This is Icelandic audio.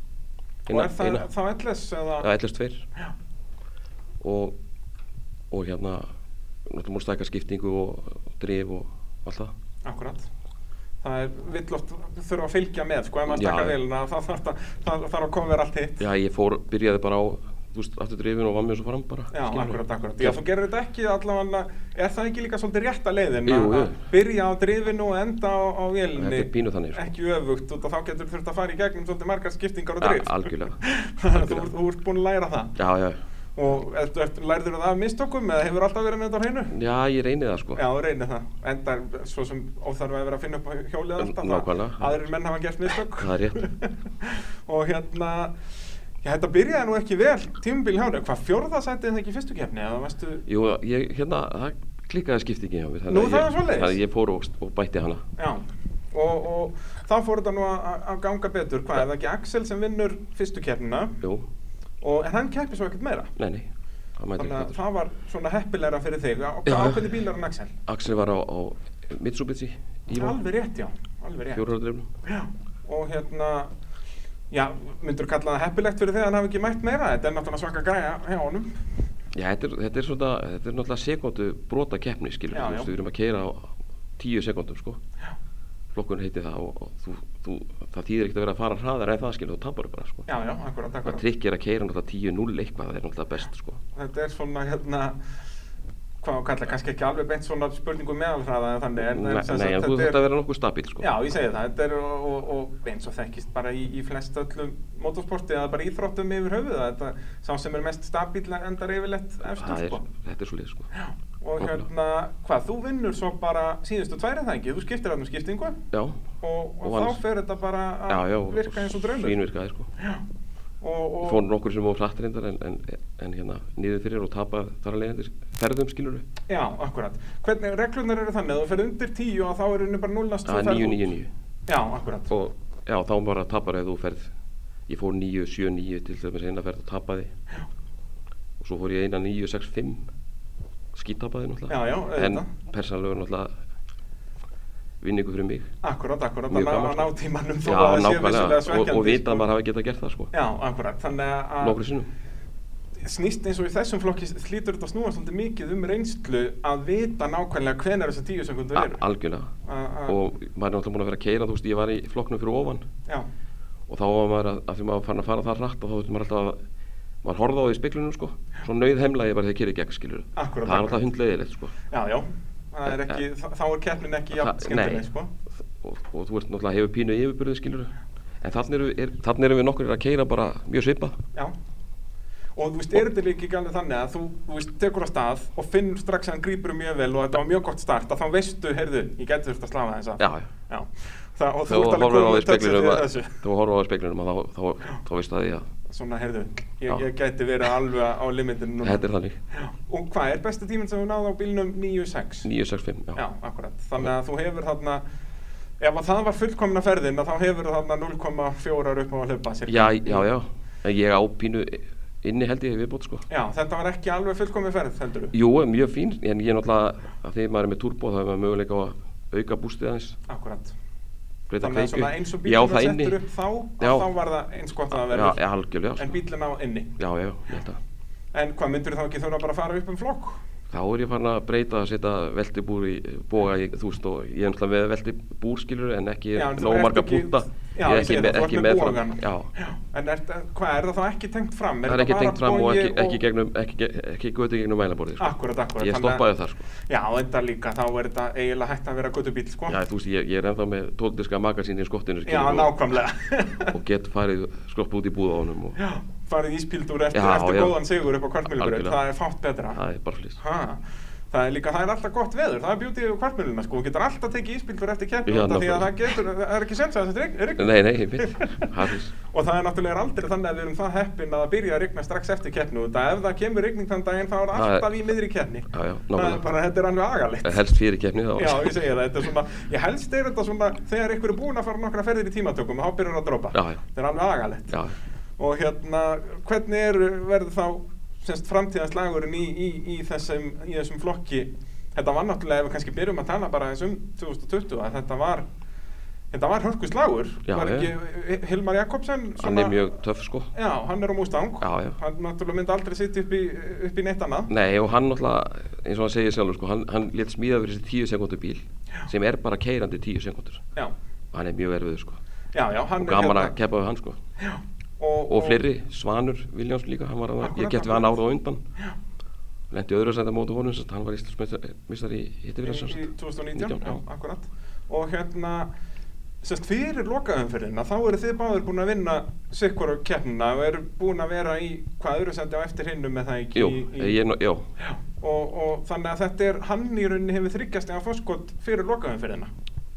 og er það þá LS eða? Já, ellast tveir Já. og, og hérna náttúrulega múl stækka skiptingu og, og drif og allt það Akkurat. Það er villott, þurfa að fylgja með, sko, ef maður Já. stakka velina, það þarf að, það þarf að koma verið allt hitt. Já, ég fór, byrjaði bara á þú veist, aftur drifin og var mjög svo fram bara Já, skilurðu. akkurat, akkurat. Já, þú gerir þetta ekki allavega, er það ekki líka svolítið rétta leiðin Jú, að- jú. að byrja á drifinu og enda á, á Þetta vélinni? er pínu þannig, sko. Ekki öfugt, út af þá getur þurft að fara í gegnum svolítið margar skiptingar og Ja, drif. algjörlega, Þannig að þú, algjörlega. ert- þú ert búinn að læra það. Já, já, Og ert, ert, lærður það af mistökum eða hefur alltaf verið með þetta á hreinu? já, ég reyni það sko Já, þú reynir það. Enda er svo sem óþarf að vera að finna upp á hjólið alltaf. það- Nákvæmlega. Aðrir menn hafa gert mistök. Það er rétt. og hérna, já, þetta byrjaði nú ekki vel tímubil hjá þér. Hvað fjórðasætið það ekki í fyrstu kefni? Eða varstu, Jú, ég, hérna, það klikkaði skiptingi hjá mér þannig Nú, að það ég- var svoleiðis? Þannig að ég fór og, og bætti hana Já, og, og þá fór þetta nú að- að að ganga betur. Hvað, er það ekki Axel sem vinnur fyrstu keppnina Jú, og en hann keppir svo ekkert meira? nei, nei, það mætti Þannig ekki að betur það var svona heppilegra fyrir þig. Á, Já. á hvernig bílar hann Axel? Axel var á, á Mitsubishi Evo, Alveg rétt, já. Alveg rétt. fjórhjóðardrifnum Já, og hérna, já, myndur þú kalla það heppilegt fyrir þig að hann hafi ekki mætt meira? Þetta er náttúrulega svaka græja hjá honum. Já, þetta er, þetta er svona, þetta er náttúrulega sekundu brota keppni, skilur, þú Já, já. veist, við erum að keira á tíu sekundum, sko. Flokkun heiti það og, og þú, þú, það þýðir ekkert að vera að fara hraðar en það, skilur, þú tapar bara, sko. Já, já, akkurat, Það akkurat. trikk er að keira náttúrulega tíu null eitthvað, það er náttúrulega best, sko. Þetta er svona, hérna, hvað á að kalla, kannski ekki alveg beint svona spurningu um meðalhraða en þannig. En, Nei, en sem nei, sagt, en þú þetta að vera nokkuð stabíl, sko. Já, ég segi það, þetta er og, og, og eins og þekkist bara í, í flest öllum motorsporti eða bara íþróttum yfir höfuð að þetta, sá sem er mest stabíl endar yfirleitt eftir það er, sko. þetta er svo sko. Já. Og hérna, hvað, þú vinnur svo bara síðustu tværið það ekki, þú skiptir þarna um skiptingu og, Já, og, Og annars- þá fer þetta bara að já, já. virka eins og draumur. Svínvirkaði, sko. Já, og, Ég og fór nokkur sem voru hratt reyndar en, en, en hérna, niður fyrir og tapa þar að leiðandir ferðum, skilur já, akkurat. Hvernig, reglunar eru þannig, að þú fer undir tíu og þá eru henni bara núlast Það er 999. Já, akkurat. og já, þá bara tapar ef þú ferð ég fór 9, 7, 9 til dæmis eina ferð og tapaði Já. og svo fór ég eina 9, 6, 5 skítapaði náttúrulega Já, já, en auðvitað. persónlega náttúrulega vinningu fyrir mig Akkurat, akkurat, Mjög þannig að gaman, ná sko. tímanum þó já, að það sé nákvæmlega, vissulega og, svekkjandi. og vita sko. að maður hafi getað gert það sko, Já, akkurat, þannig að nokkru sinnum snýst eins og í þessum flokki hlýtur þetta að snúa svolítið mikið um reynslu að vita nákvæmlega hvenar þessar tíu sekundur A- eru. algjörlega, A- a- og maður er náttúrulega búin að vera að keira þú veist, ég var í flokknum fyrir ofan Já, og þá var maður að, að því maður var farin að fara það rætt og þá þurfti maður alltaf að maður horfði á því í speklunum sko, svo nauð heimlægi bara þegar kýrið gegn skilur Akkúrat, það er akkúrat. alltaf hundleiðilegt sko Já, já, það er ekki, þá- þá er keppnin ekki Það- jafn skemmtileg, nei. sko. og, og þú ert náttúrulega hefur pínu yfirbyrði skilur en þannig erum, er, þannig erum við nokkur að keira bara mjög svipað Já. Og þú veist, er þetta líka ekki alveg þannig að þú, þú veist, tekur á stað og finnur strax að hann grípur um mjög vel og þetta var mjög gott start að þá veistu, heyrðu, ég gæti þurft að slafa þess að. já, já. Já. Það, og þú þú ert horfir á alveg góður því með í touchið speklunum yfir að- þessu. þú horfir á því í speklunum að þá, þá, þá, þá veist að því að Svona, heyrðu, ég, Já. ég gæti verið alveg á limitinu núna. þetta er þannig Já. Og hvað er besti tíminn sem þú náði á bílnum 9.6? 965, já. Já, akkurat. Þannig að þú hefur þarna, ef að það var fullkomna ferðin, að þá hefur þarna 0,4 upp á að hlaupa. sirka. já, já, já en ég á pínu inni held ég viðbót sko Já, þetta var ekki alveg fullkomna ferð, heldur þú? jú, er mjög fín, en ég er náttúrulega að því maður er með turbo þá er maður möguleika á að auka bústið aðeins Akkurat. breyta Þannig að kveikju. svona eins og Ég á bílinn var það inni. settur upp þá, að Já. þá var það eins gott að það já, verður. já, algjörlega en sko. bílinn á inni. já, já, ég held að En hvað, myndur þá ekki þurfa bara að fara upp um flokk? þá er ég farin að breyta að setja veltibúr í boga í þúsund og ég er náttúrulega með veltibúr skilur en ekki Já, en þú ert nómarga ekki- búta Já, ég er ég segi ekki, það, með- þú ert ekki með með fram bogann. já, En er, hvað, er það þá ekki tengt fram? það er ekki bara tengt fram og bogi ekki, ekki, gegnum, ekki, ge- ekki götu gegnum mælaborði sko. Akkurat, akkurat. ég þannig að- stoppaði þar sko. Já, þetta líka, þá er þetta eiginlega hægt að vera göttubíl, sko. já, þú veist, ég, ég er ennþá með tóldiska magasín í skottinu Já, skilurðu, og, nákvæmlega. og get farið skroppu út í búða á honum og já, farið íspildur eftir, Já, eftir já. góðan sigur upp á kvartmjölubröð, Algjörlega. það er fátt betra. það er bara flýst Ha, það er líka, það er alltaf gott veður, það er bjútið yfir kvartmjöluna, sko. Þú getur alltaf tekið íspildur eftir keppni, Já, út af því að nákvæmlega. það getur, það er ekki sens að þetta rign- rigni. nei, nei, ég veit það er flýst Og það er náttúrulega aldrei þannig að við erum það heppin að það byrja að rigna strax eftir keppni út að ef það kemur rigning þann daginn þá er Það er- alltaf í miðri keppni. Já, já, það er nákvæmlega. bara, þetta er alveg agalegt. helst fyrir kefni þá Já, ég segi það, þetta er svona, ég helst er þetta svona, þegar ykkur er búin að fara nokkra ferðir í tímatökum, þá byrjar að dropa. Já, já. Þetta er alveg agalegt. já, Og hérna, hvernig er, verður þá, semst, framtíðanslagurinn í, í, í, þessum, í þessum flokki? Þetta var náttúrulega, ef við kannski byrjum að tala bara eins um 2020, að þetta var, þetta var hörku slagur. Já, var já. ekki, Hilmar Jakobsen, hann er mjög töff sko Já, hann er á Mustang. Já, já. Hann náttúrulega myndi aldrei sitja upp í, upp í neitt annað. Nei og hann náttúrulega, eins og hann segir sjálfur sko, hann, hann létt smíða fyrir þessi tíu sekundur bíl sem er bara keirandi tíu sekundur Já, og hann er mjög erfiður sko já, já, hann hérna- og gaman að keppa við hann sko og, og fleiri, Svanur Viljáns líka, hann var að, Akkurat, ég keppti við hann akkurat. ára á undan lendi öðru sætt á móti honum, sem sagt, hann var íslensmistari í í, hittifyrir í 2019, já, akkurat og hérna sérst, fyrir lokaumferðina þá eru þið báður búin að vinna sikkur á keppnina og eru búin að vera í hvað öðru sendi á eftir hinnum með það ekki Jú, í, í, ég, er nú- já, Og, og þannig að þetta er hann í rauninni hefur þryggjast eða fórskot fyrir lokaumferðina